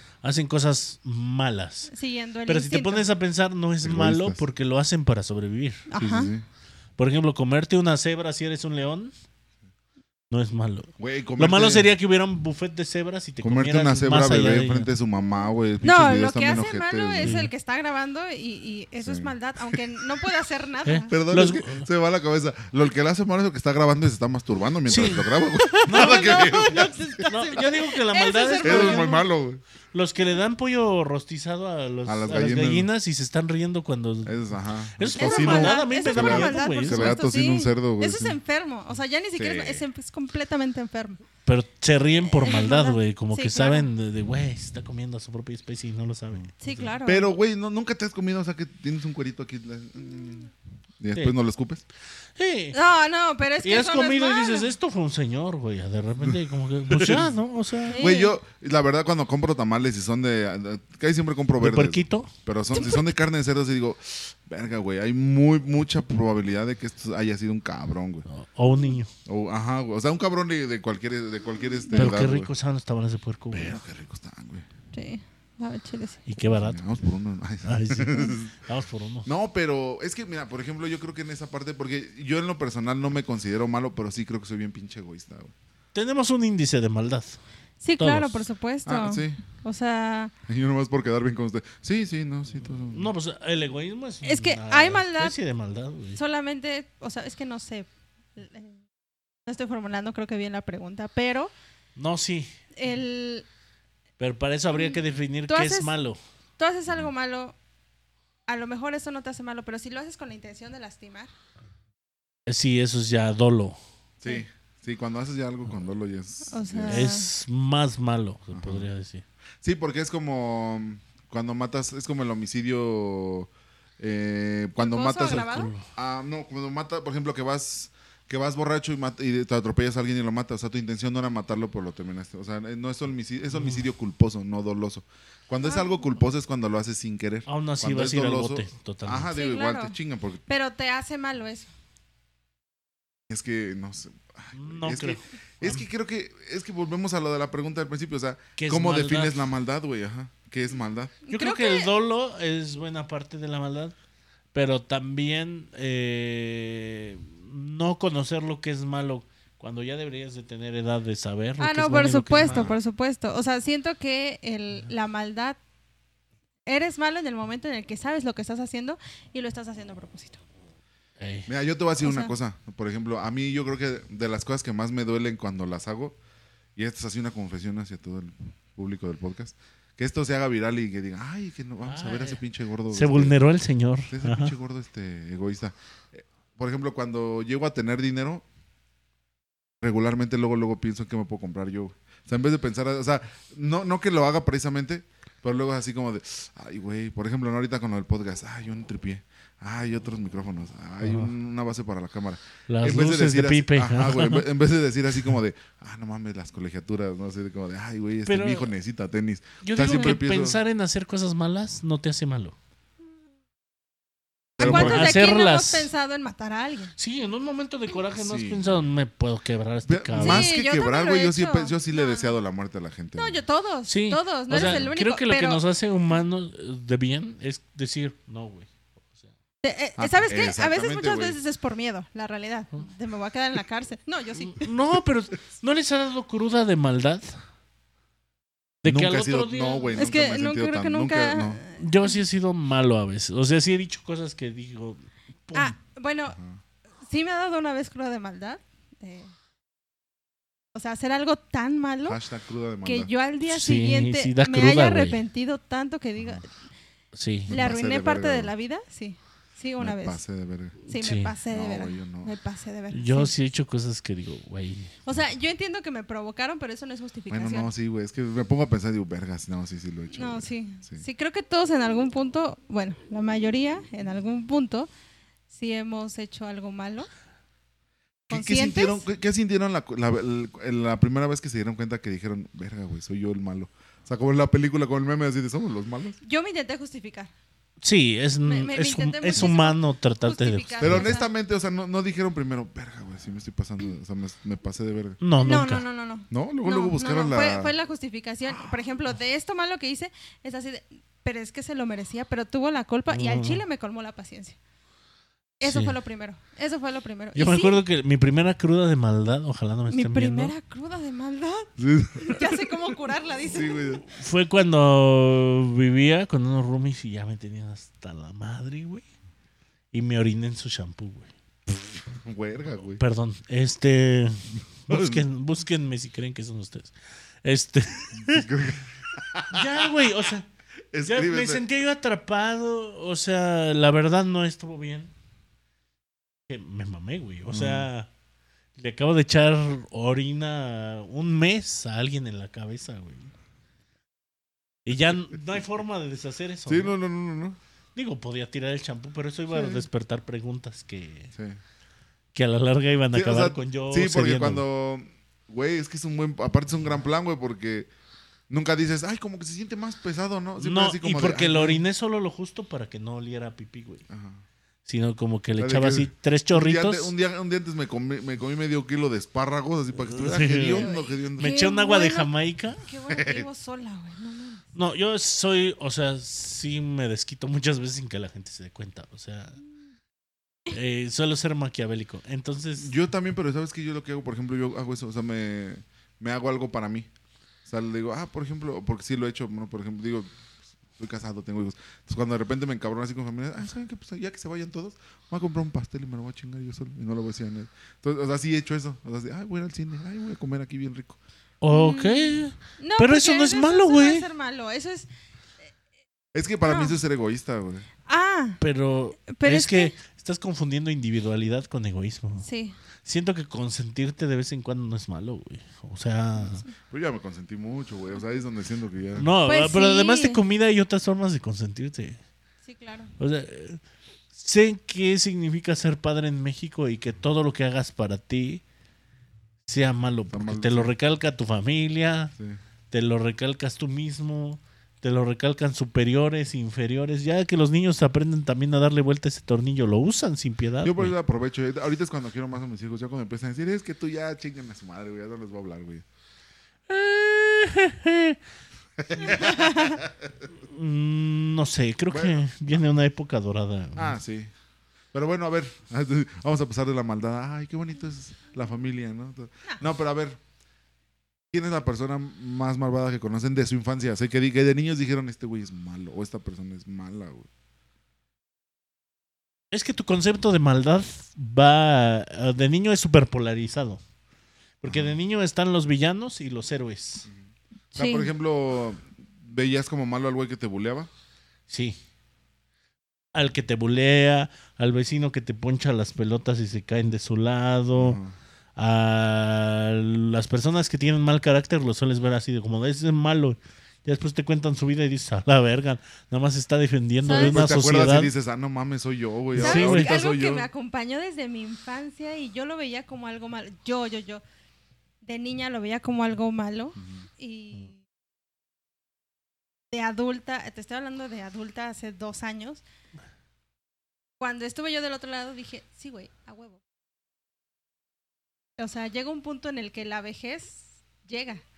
hacen cosas malas. siguiendo el Pero si te instinto. pones a pensar, no es Egoístas. malo porque lo hacen para sobrevivir. Sí, Ajá. sí, sí. Por ejemplo, comerte una cebra si eres un león, no es malo. Güey, Lo comerte- malo sería que hubiera un buffet de cebras y te Comerte comieras una cebra más allá de bebé ella. frente de su mamá, güey. No, Pinches lo videos que también hace ojetes, malo güey. es güey. el que está grabando y, y eso Sí. es maldad, aunque no puede hacer nada. ¿Eh? Perdón, Los- es que se me va la cabeza. Lo que le hace malo es lo que está grabando y se está masturbando mientras Sí. lo graba, güey. Nada que ver. no, se está No, haciendo- yo digo que la Eso maldad es es ser Eso cuando es muy malo, güey. los que le dan pollo rostizado a, los- A las a las gallinas. gallinas y se están riendo cuando... Eso es, ajá. Es Eso es Tocino. maldad, Nada, a mí eso me es da una miedo, maldad, güey. por Se le da supuesto, tocino sí. un cerdo, güey, Eso sí. es enfermo. O sea, ya ni siquiera Sí. es, em- es completamente enfermo. Pero se ríen por Es maldad, maldad. güey. Como Sí, que claro. saben de, de, güey, se está comiendo a su propia especie y no lo saben. Sí, claro. Pero, güey, no, nunca te has comido, o sea, que tienes un cuerito aquí. la- mm, Y después Sí. no lo escupes. Sí. No, no, pero es que. y has eso no es comido y malo. dices, esto fue un señor, güey. De repente, como que, pues ya, ¿no? O sea, Sí. Güey, yo, la verdad, cuando compro tamales y son de. de- Casi siempre compro de verdes. puerquito. Pero son, si son de carne de cerdo, sí digo, verga, güey, hay muy, mucha probabilidad de que esto haya sido un cabrón, güey. O- O un niño. O, ajá, güey. O sea, un cabrón de, de cualquier, de cualquier este Pero edad, qué güey. ricos saben los tamales de puerco, güey. Pero qué rico están, güey. Sí, la de chile sí. Y qué barato. Vamos por uno. Ay, Ay, sí. Vamos por uno. No, pero es que, mira, por ejemplo, yo creo que en esa parte, porque yo en lo personal no me considero malo, pero sí creo que soy bien pinche egoísta, güey. Tenemos un índice de maldad. Sí, Todos. claro, por supuesto. Ah, sí. O sea, Yo nomás por quedar bien con usted. Sí, sí, no, sí. todo. No, pues el egoísmo es. Es que una hay maldad. especie de maldad, güey. solamente, o sea, es que no sé. eh, No estoy formulando creo que bien la pregunta, pero No, sí. el Pero para eso habría que definir qué Tú es haces- malo. tú haces algo malo, a lo mejor eso no te hace malo, pero si lo haces con la intención de lastimar, Sí, eso es ya dolo. Sí, sí, cuando haces ya algo con dolo ya es. O sea- Ah. Es más malo, se podría decir. Sí, porque es como mm, cuando matas, es como el homicidio. eh, cuando ¿Culposo matas. agravado? Al, ah, no, cuando mata, por ejemplo, que vas que vas borracho y, mat- y te atropellas a alguien y lo matas. O sea, tu intención no era matarlo, pero lo terminaste. O sea, eh, no es homicidio, Mm. es homicidio culposo, no doloso. Cuando Ah. es algo culposo es cuando lo haces sin querer. Aún así Cuando vas es a ir al doloso- bote, totalmente. Ajá, Sí, digo, igual claro. te chingan porque pero te hace malo eso. es que no sé. ay, güey, No es creo. Que, es que creo que es que volvemos a lo de la pregunta del principio, o sea, Ah. ¿Qué es ¿cómo maldad? defines la maldad, güey? Ajá. ¿Qué es maldad? Yo creo, creo que, el dolo es buena parte de la maldad, pero también eh, no conocer lo que es malo cuando ya deberías de tener edad de saber. lo Ah, que es no, bueno por y lo que es supuesto, malo. por supuesto. O sea, siento que el, la maldad eres malo en el momento en el que sabes lo que estás haciendo y lo estás haciendo a propósito. Ey. Mira, yo te voy a decir O una sea- cosa. Por ejemplo, a mí yo creo que de las cosas que más me duelen cuando las hago, y esto es así una confesión hacia todo el público del podcast, que esto se haga viral y que digan, ay, que no, vamos a ver a Ay. ese pinche gordo. Se este, vulneró el señor. Ese Ajá. pinche gordo este, egoísta. Eh, Por ejemplo, cuando llego a tener dinero, regularmente luego, luego pienso en qué me puedo comprar yo. güey. O sea, en vez de pensar, o sea, no, no que lo haga precisamente, pero luego es así como de, ay, güey, por ejemplo, ¿no? ahorita con lo del podcast, ay, un tripié, ay, otros micrófonos, ay, Ajá. un- una base para la cámara. Las en vez luces de, decir así- Pipe. ajá, güey, en vez- en vez de decir así como de, ah, no mames, las colegiaturas, no sé, como de, ay, güey, este Pero- mi hijo necesita tenis. Yo O sea, digo siempre que pienso- pensar en hacer cosas malas no te hace malo. ¿A Pero por- cuántos de aquí no hemos Hacerlas. pensado en matar a alguien? Sí, en un momento de coraje no has Sí. pensado, me puedo quebrar a este Ve- cabrón. Más Sí, que yo también quebrar, lo güey, he yo sí, he hecho. pe- yo sí le No. deseado la muerte a la gente. No, güey. yo todos, Sí. todos, no O eres sea, el único. Creo que lo pero, que nos hace humanos eh, de bien es decir, no, güey. eh, eh, Ah, ¿Sabes qué? A veces exactamente, muchas güey. veces es por miedo, la realidad. De me voy a quedar en la cárcel. No, yo sí. No, pero ¿no les ha dado cruda de maldad? De que nunca al he sido, otro día- no, güey, es nunca me que he no, sentido creo tan, que nunca... no. Yo sí he sido malo a veces. O sea, sí he dicho cosas que digo. pum. Ah, bueno, Ajá. sí me ha dado una vez cruda de maldad. eh, o sea, hacer algo tan malo Hashtag cruda de maldad. que yo al día Sí, siguiente sí da me cruda, haya güey. arrepentido tanto que diga, sí. Me pasé le arruiné de parte verga, de güey. la vida. Sí, sí, una me vez. pasé de verga. Sí, Sí. me pasé de No, verga. güey, yo no. Me pasé de verga. Yo sí. sí he hecho cosas que digo, güey. O sea, yo entiendo que me provocaron, pero eso no es Bueno, justificación. no, sí, güey, es que me pongo a pensar y digo, vergas, no, sí, sí lo he hecho. No, güey. sí. Sí. sí. creo que todos en algún punto, bueno, la mayoría en algún punto, sí hemos hecho algo malo. ¿Qué, qué ¿Conscientes? sintieron, qué, qué sintieron la, la, el- la primera vez que se dieron cuenta que dijeron, verga, güey, soy yo el malo? O sea, como en la película, con el meme, así de, somos los malos. Yo me intenté justificar. Sí, es, Me- me- me es, intenté es muchísimo humano tratarte de... justificar. Pero o sea- honestamente, o sea, no, no dijeron primero, verga, güey, sí me estoy pasando, o sea, me, me pasé de verga. No, No, nunca. no, no, no, no. No, luego, No, luego no, buscaron la... no, Fue, fue la justificación. Por ejemplo, de esto malo que hice, es así de, pero es que se lo merecía, pero tuvo la culpa y al No. chile me colmó la paciencia. Eso Sí. fue lo primero. Eso fue lo primero. Yo Y me sí, acuerdo que mi primera cruda de maldad, ojalá no me mi estén viendo, primera cruda de maldad. Sí, Ya sé cómo curarla, dice. sí, güey. fue cuando vivía con unos roomies y ya me tenían hasta la madre, güey. Y me oriné en su shampoo, güey. Verga, güey. Perdón, este. Busquen, búsquenme si creen que son ustedes. Este. ya, güey, o sea. Ya me Escríbete. sentía yo atrapado. O sea, la verdad no estuvo bien. Que me mamé, güey. O sea, le acabo de echar orina un mes a alguien en la cabeza, güey. Y ya n- no hay forma de deshacer eso. Sí, ¿no? no, no, no, no, no. Digo, podía tirar el champú, pero eso iba a Sí. despertar preguntas que, Sí. que a la larga iban a Sí, o acabar sea, con yo. Sí, porque cediendo, cuando. Güey, es que es un buen. Aparte, es un gran plan, güey, porque nunca dices, ay, como que se siente más pesado, ¿no? Siempre no, así como y de, porque "Ay, lo oriné solo lo justo para que no oliera a pipí, güey. ajá". Sino como que le O sea, echaba de que así tres Un día, chorritos. ante- un, día, un día antes me comí, me comí medio kilo de espárragos, así para que estuviera Sí. hediondo, hediondo. Me Qué eché un agua de bueno. Jamaica. Qué bueno que vivo sola, güey. No, mames. No, yo soy, o sea, sí me desquito muchas veces sin que la gente se dé cuenta. O sea, Eh, suelo ser maquiavélico. Entonces, Pues, Yo también, pero ¿sabes que Yo lo que hago, por ejemplo, yo hago eso, o sea, me, me hago algo para mí. O sea, le digo, ah, por ejemplo, porque sí lo he hecho, bueno, por ejemplo, digo, estoy casado, tengo hijos. Entonces, cuando de repente me encabrono así con mi familia, ah, ¿saben qué? Pues ya que se vayan todos, voy a comprar un pastel y me lo voy a chingar yo solo y no lo voy a decir a nadie. Entonces, o sea, sí he hecho eso. O sea, sí, ay, voy a ir al cine, ay, voy a comer aquí bien rico. ok. No, Pero porque eso no es eso malo, no güey. es ser malo, eso es... Es que para No. mí eso es ser egoísta, güey. Ah, Pero, Pero es, es que, estás confundiendo individualidad con egoísmo. sí. Siento que consentirte de vez en cuando no es malo, güey. O sea, Pero ya me consentí mucho, güey. O sea, ahí es donde siento que ya. no, ah, Pues pero sí. además de comida hay otras formas de consentirte. Sí, claro. O sea, eh, sé qué significa ser padre en México y que todo lo que hagas para ti sea malo, porque malo, te lo sí. recalca tu familia, Sí. te lo recalcas tú mismo, te lo recalcan superiores, inferiores, ya que los niños aprenden también a darle vuelta a ese tornillo, lo usan sin piedad. Yo por güey. eso aprovecho. eh. Ahorita es cuando quiero más a mis hijos. Ya cuando empiezan a decir, es que tú ya chingan a su madre, güey. Ya no les voy a hablar, güey. Mm, no sé, creo Bueno. que viene una época dorada. Ah, sí. Pero bueno, a ver, vamos a pasar de la maldad. Ay, qué bonito es la familia, ¿no? No, pero a ver, ¿quién es la persona más malvada que conocen de su infancia? Sé que, di- que de niños dijeron, este güey es malo o esta persona es mala, güey. Es que tu concepto de maldad va. eh, De niño es súper polarizado. Porque de niño están los villanos y los héroes. O sea, Sí. Ah, por ejemplo, ¿veías como malo al güey que te buleaba? Sí. Al que te bulea, al vecino que te poncha las pelotas y se caen de su lado. Ajá. A las personas que tienen mal carácter lo sueles ver así de como "Ese es malo. Ya después te cuentan su vida y dices, a la verga, nada más se está defendiendo de ¿Sabes? una Pues te acuerdas sociedad. y dices, ah, no mames, soy yo, güey. Sí, ¿Sabes? güey. ahorita Algo soy que yo. me acompañó desde mi infancia y yo lo veía como algo malo. Yo, yo, yo. De niña lo veía como algo malo Ujú. y de adulta, te estoy hablando de adulta hace dos años. Cuando estuve yo del otro lado dije, sí, güey, a huevo. O sea, llega un punto en el que la vejez llega